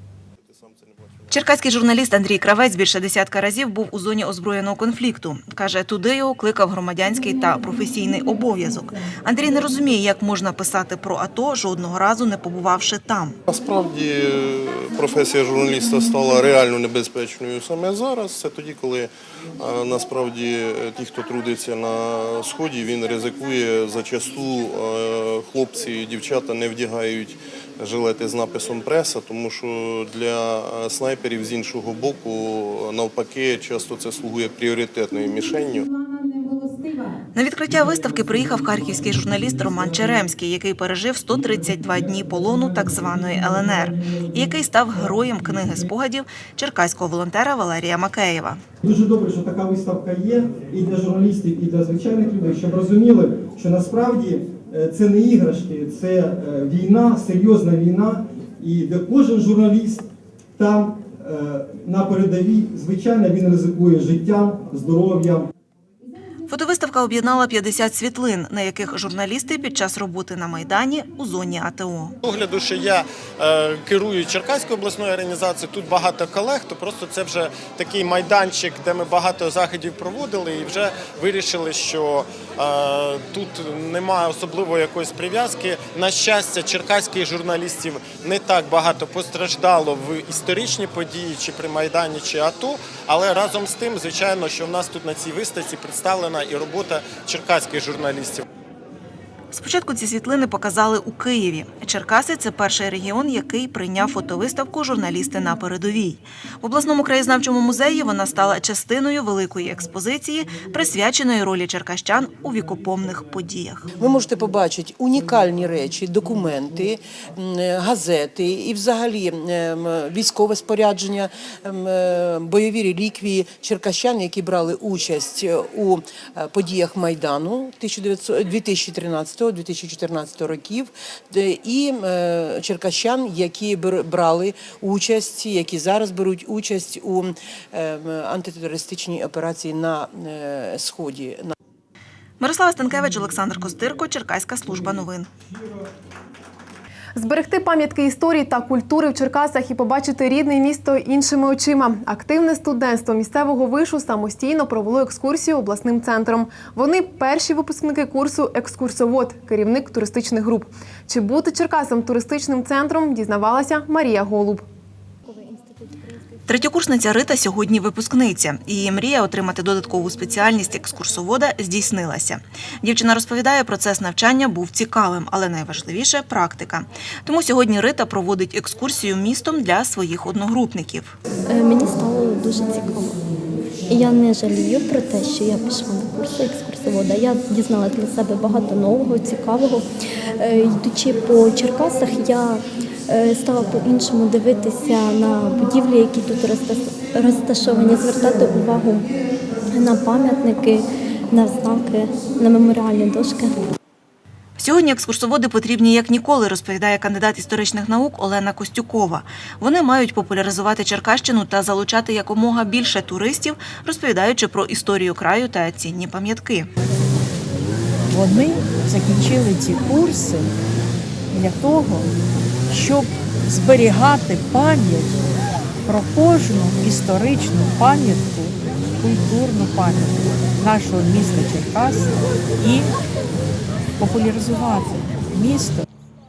Черкаський журналіст Андрій Кравець більше десятка разів був у зоні озброєного конфлікту. Каже, туди його кликав громадянський та професійний обов'язок. Андрій не розуміє, як можна писати про АТО, жодного разу не побувавши там. Насправді е, професія журналіста стала реально небезпечною саме зараз. Це тоді, коли е, насправді е, ті, хто трудиться на сході, він ризикує зачасту хлопці дівчата не вдягають жилети з написом преса, тому що для е, снайперів з іншого боку, навпаки, часто це слугує пріоритетною мішенню. На відкриття виставки приїхав харківський журналіст Роман Черемський, який пережив 132 дні полону так званої ЛНР, і який став героєм книги спогадів черкаського волонтера Валерія Макеєва. Дуже добре, що така виставка є і для журналістів, і для звичайних людей, щоб розуміли, що насправді е, це не іграшки, це е, війна, серйозна війна, і де кожен журналіст там е, на передовій, звичайно, він ризикує життям, здоров'ям. Фотовиставка об'єднала 50 світлин, на яких журналісти під час роботи на майдані у зоні АТО. Огляду, що я е, керую Черкаською обласною організацією, тут багато колег, то просто це вже такий майданчик, де ми багато заходів проводили і вже вирішили, що е, тут немає особливо якоїсь прив'язки. На щастя, черкаських журналістів не так багато постраждало в історичні події, чи при Майдані, чи АТО. Але разом з тим, звичайно, що в нас тут на цій виставці представлена і робота черкаських журналістів. Спочатку ці світлини показали у Києві. Черкаси це перший регіон, який прийняв фотовиставку журналісти на передовій. В обласному краєзнавчому музеї вона стала частиною великої експозиції, присвяченої ролі черкащан у вікопомних подіях. Ви можете побачити унікальні речі, документи, е, газети і взагалі ем, військове спорядження, е, бойові реліквії черкащан, які брали участь у е, подіях Майдану 2013-2014 років, і е, черкащан, які бр- брали участь, які зараз беруть участь у ем, антитерористичній операції на е, сході. Мирослава Станкевич, Олександр Костирко, Черкаська служба новин. Зберегти пам'ятки історії та культури в Черкасах і побачити рідне місто іншими очима. Активне студентство місцевого вишу самостійно провело екскурсію обласним центром. Вони перші випускники курсу Екскурсовод, керівник туристичних груп. Чи бути Черкасом туристичним центром, дізнавалася Марія Голуб. Третьокурсниця Рита сьогодні випускниця. Її мрія отримати додаткову спеціальність екскурсовода здійснилася. Дівчина розповідає, процес навчання був цікавим, але найважливіше практика. Тому сьогодні Рита проводить екскурсію містом для своїх одногрупників. Е, Мені стало дуже цікаво. Я не жалію про те, що я пішла на курси екскурсовода. Я дізналася для себе багато нового, цікавого. Е, Йдучи по Черкасах, я стала по-іншому дивитися на будівлі, які тут розтас- розташовані, звертати увагу на пам'ятники, на знаки, на меморіальні дошки. Сьогодні екскурсоводи потрібні як ніколи, розповідає кандидат історичних наук Олена Костюкова. Вони мають популяризувати Черкащину та залучати якомога більше туристів, розповідаючи про історію краю та цінні пам'ятки. Вони закінчили ці курси для того, щоб зберігати пам'ять про кожну історичну пам'ятку, культурну пам'ятку нашого міста Черкас і популяризувати місто.